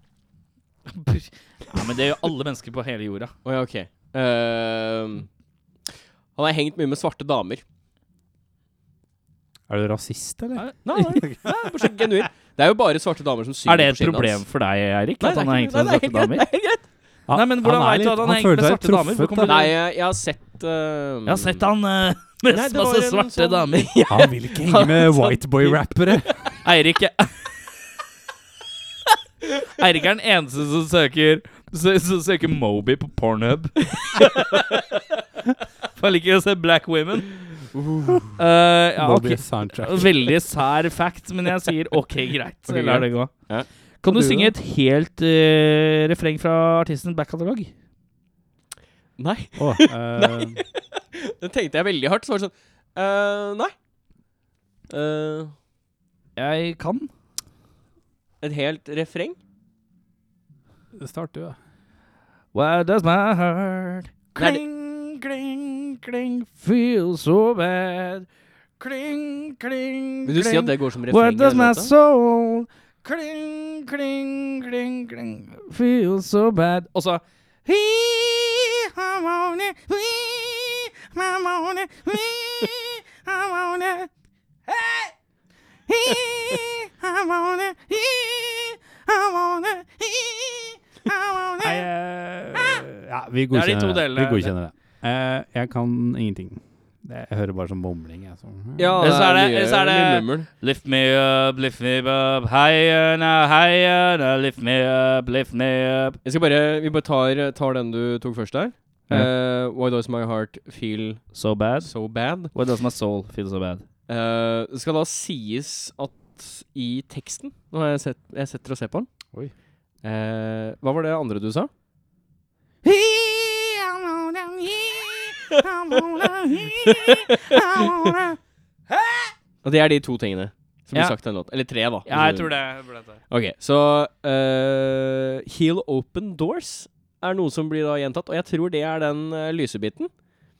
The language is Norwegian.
ja, men det gjør alle mennesker på hele jorda. Å ja, OK. Øh, han er hengt mye med svarte damer. Er du rasist, eller? Nei, nei, nei bare så genuin. Det er jo bare svarte damer som synger Er det på et skinnet problem hans. for deg, Eirik? Nei, At det er han har ikke- nei, det hengt med er svarte helt greit, damer? det er helt greit. Han- Nei, men hvordan han er vet du litt- at han henger føler med seg svarte damer? Hvor truffet, kommer da. Nei, jeg, jeg har sett øh, Jeg har sett han eh, med Nei, det var masse en svarte sånn- damer. sånn- Han vil ikke henge med whiteboy-rappere. Eirik er- Eirik er den eneste som søker Som, som søker Moby på Pornhub. For han liker å se black women. Eh, ja, ok. Uh, Moby soundtrack. Veldig sær fact, men jeg sier OK, greit. Så Ok, jeg lar det gå. Ja. Kan Og du du, synge da? et helt eh, refreng fra artistens backkatalog? Nei. Å, eh, Det tenkte jeg veldig hardt. Så var det sånn eh, Nei. Eh, Jeg kan. et helt refreng? start du, da. Why does my heart Nei, det- Kling, kling, kling Feel so bad Kling, kling, Vil du si at kling det går som Why refreng? i does den my låta? soul Kling, kling, kling, kling Feel so bad Og så He, I'm on it We, I'm on it We, I'm on it Hey He, I'm on it He, I'm on it He, I'm on it Nei, eh, ja, vi er de godkjenner to det. delene. Vi godkjenner det. Eh, jeg kan ingenting. Det, jeg hører bare sånn mumling. Jeg, sånn. Ja, Eller så er det- mye- eller så er mye det- mummel. Lift me up, lift me up, higher now, higher now, lift me up, lift me up. Jeg skal bare Vi bare tar, tar den du tok først der. Ja. Eh, why does my heart feel So bad? so bad? Why does my soul feel so bad? Eh, det skal da sies at i teksten Nå har jeg sett Jeg setter og ser på den. Oi. Eh, hva var det andre du sa? Og det er de to tingene som blir Ja. sagt i en låt. Eller tre, da. Ja, jeg tror det. Ok, så eh, Heal Open Doors er noe som blir da gjentatt, og jeg tror det er den eh, lysebiten.